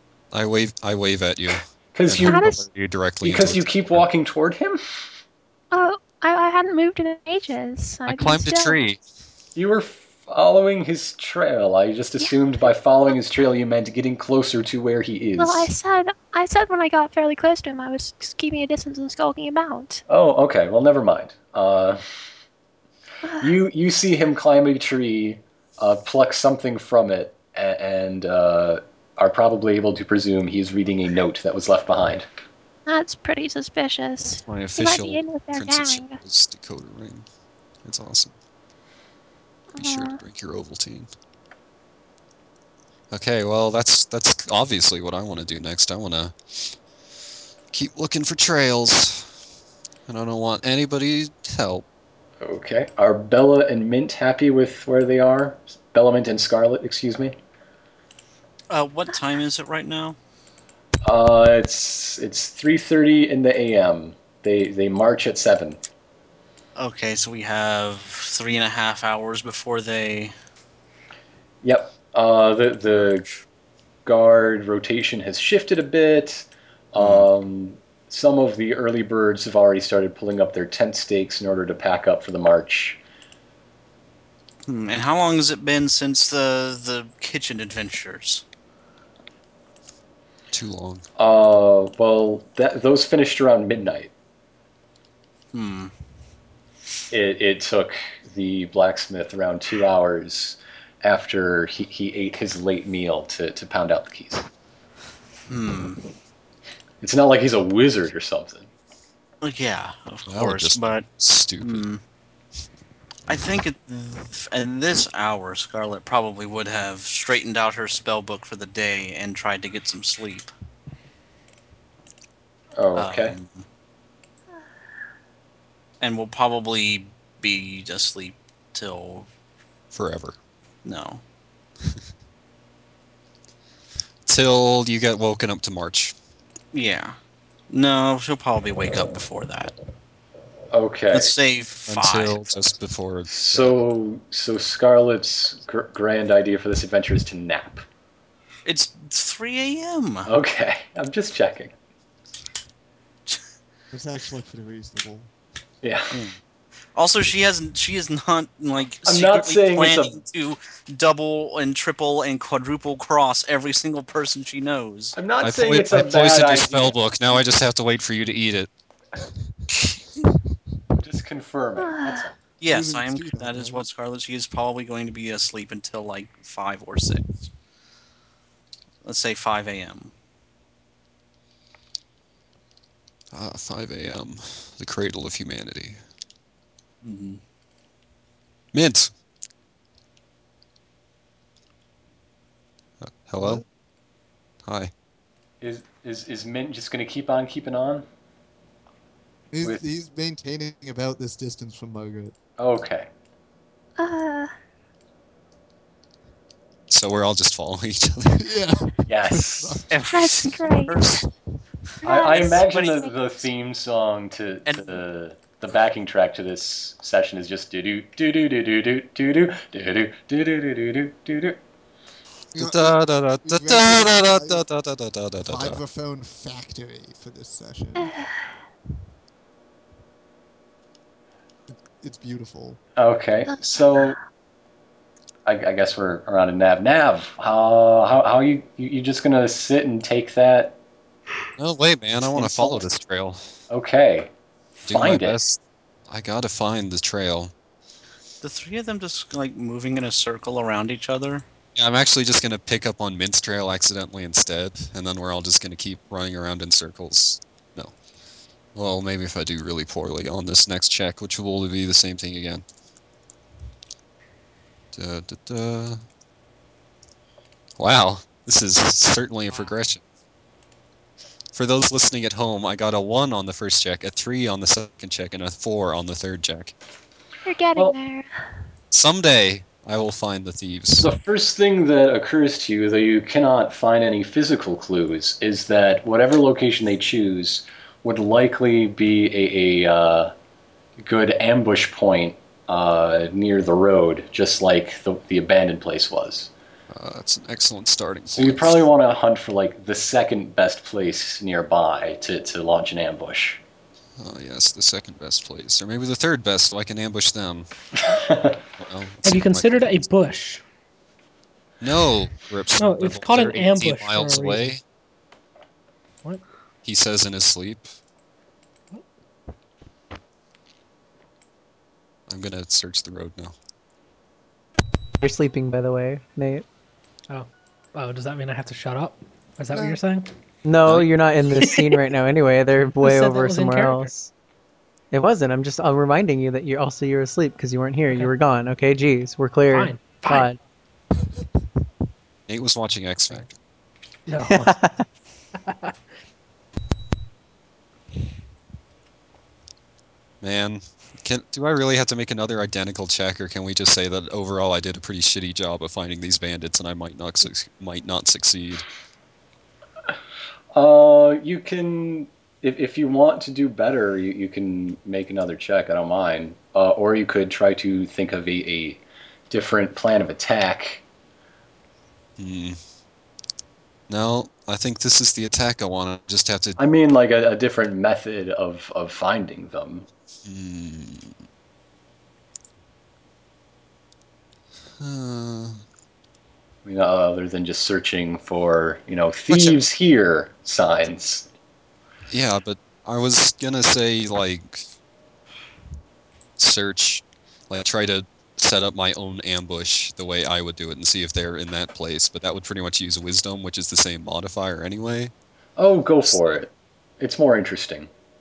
I wave. I wave at you. Because How you does? You directly. into because a you keep decoder. walking toward him. Oh, I, I hadn't moved in ages. I I've been climbed a still. tree. You were following his trail. I just assumed by following his trail you meant getting closer to where he is. Well, I said I said when I got fairly close to him, I was s- keeping a distance and skulking about. Oh, okay. Well, never mind. Uh, you you see him climb a tree, uh, pluck something from it, a- and uh, are probably able to presume he's reading a note that was left behind. That's pretty suspicious. He My might be official in with their Prince of gang. Shadows decoder ring. It's awesome. Be sure to Uh, drink your Ovaltine. Okay, well, that's that's obviously what I want to do next. I want to keep looking for trails, and I don't want anybody's help. Okay. Are Bella and Mint happy with where they are? Bella, Mint, and Scarlet, excuse me. Uh, what time is it right now? Uh, it's it's 3:30 in the a.m. They they march at seven. Okay, so we have three and a half hours before they. Yep. Uh, the the guard rotation has shifted a bit. Um, some of the early birds have already started pulling up their tent stakes in order to pack up for the march. Hmm, and how long has it been since the the kitchen adventures? Too long. Uh, well, that, those finished around midnight. Hmm. It, it took the blacksmith around two hours after he, he ate his late meal to, to pound out the keys. Hmm. It's not like he's a wizard or something. Like, Yeah, of That would course, just- but Stupid. hmm. I think at, th- at this hour, Scarlet probably would have straightened out her spell book for the day and tried to get some sleep. Oh, okay. Um, and we'll probably be asleep till Forever. no. Till you get woken up to March. Yeah. No, she'll probably wake up before that. okay. Let's say five. Until just before. So, so Scarlet's gr- grand idea for this adventure is to nap. It's 3 a.m. Okay, I'm just checking. It's actually pretty reasonable. Mm, Yeah. Also, she hasn't. She is not like I'm not secretly saying it's a- planning to double and triple and quadruple cross every single person she knows. I'm not I, saying poi- it's a I bad poisoned your idea. spell book. Now I just have to wait for you to eat it. Just confirm it. That's all. Yes, Moving I am. speed on That is that. what Scarlet. She is probably going to be asleep until like five or six. Let's say five a.m. Ah, 5 a.m. The cradle of humanity. Mhm. Mint. Uh, hello. What? Hi. Is is is Mint just going to keep on keeping on? He's, With- he's maintaining about this distance from Margaret. Okay. Uh, So we're all just following each other. yeah. Yes. That's great. I, I that's imagine what the, he- the theme song to, to And- the the backing track to this session is just do do do do do do do do do do do do do do do do do. You know, Da- da- da- da- we da- rented da- a da- da- da- da- da- da- da- da. Vibraphone factory for this session. It- it's beautiful. Okay, so I, I guess we're around a nav. Nav, how how how you you you just gonna sit and take that? No way, man! I want to follow Insult. this trail. Okay, Do my Find it. best. I gotta find the trail. The three of them just like moving in a circle around each other. Yeah, I'm actually just gonna pick up on Mint's trail accidentally instead, and then we're all just gonna keep running around in circles. No. Well, maybe if I do really poorly on this next check, which will be the same thing again. Da, da, da. Wow, this is certainly a progression. For those listening at home, I got a 1 on the first check, a 3 on the second check, and a 4 on the third check. You're getting Well- there. Someday, I will find the thieves. The first thing that occurs to you, though you cannot find any physical clues, is that whatever location they choose would likely be a, a uh, good ambush point uh, near the road, just like the, the abandoned place was. Uh, that's an excellent starting point. So you probably want to hunt for like the second best place nearby to, to launch an ambush. Oh yes, the second best place, or maybe the third best. So I can ambush them. Well, it's Have you my- considered a bush? No, rips. No, it's called an They're 18 ambush for Miles a away, reason. What? he says in his sleep. I'm gonna search the road now. You're sleeping, by the way, Nate. Oh, oh, does that mean I have to shut up? Is that No. what you're saying? No, No. you're not in this scene right now. Anyway, they're way said that over was in somewhere character? else. It wasn't. I'm just. I'm reminding you that you're also you're asleep because you weren't here. Okay. You were gone. Okay. Jeez, we're clear. Fine, fine. God. Nate was watching X Factor. No. I Man, can, do I really have to make another identical check, or can we just say that overall I did a pretty shitty job of finding these bandits, and I might not suc might not succeed? Uh, you can, if, if you want to do better, you, you can make another check. I don't mind. Uh, or you could try to think of a, a different plan of attack. Hmm. No, I think this is the attack I want. I just have to I mean, like a, a different method of, of finding them. Hmm. Uh, You know, other than just searching for, you know, thieves here signs. yeah, but I was gonna say like search, like try to set up my own ambush the way I would do it and see if they're in that place. But that would pretty much use wisdom, which is the same modifier anyway. Oh, go for it. It's more interesting.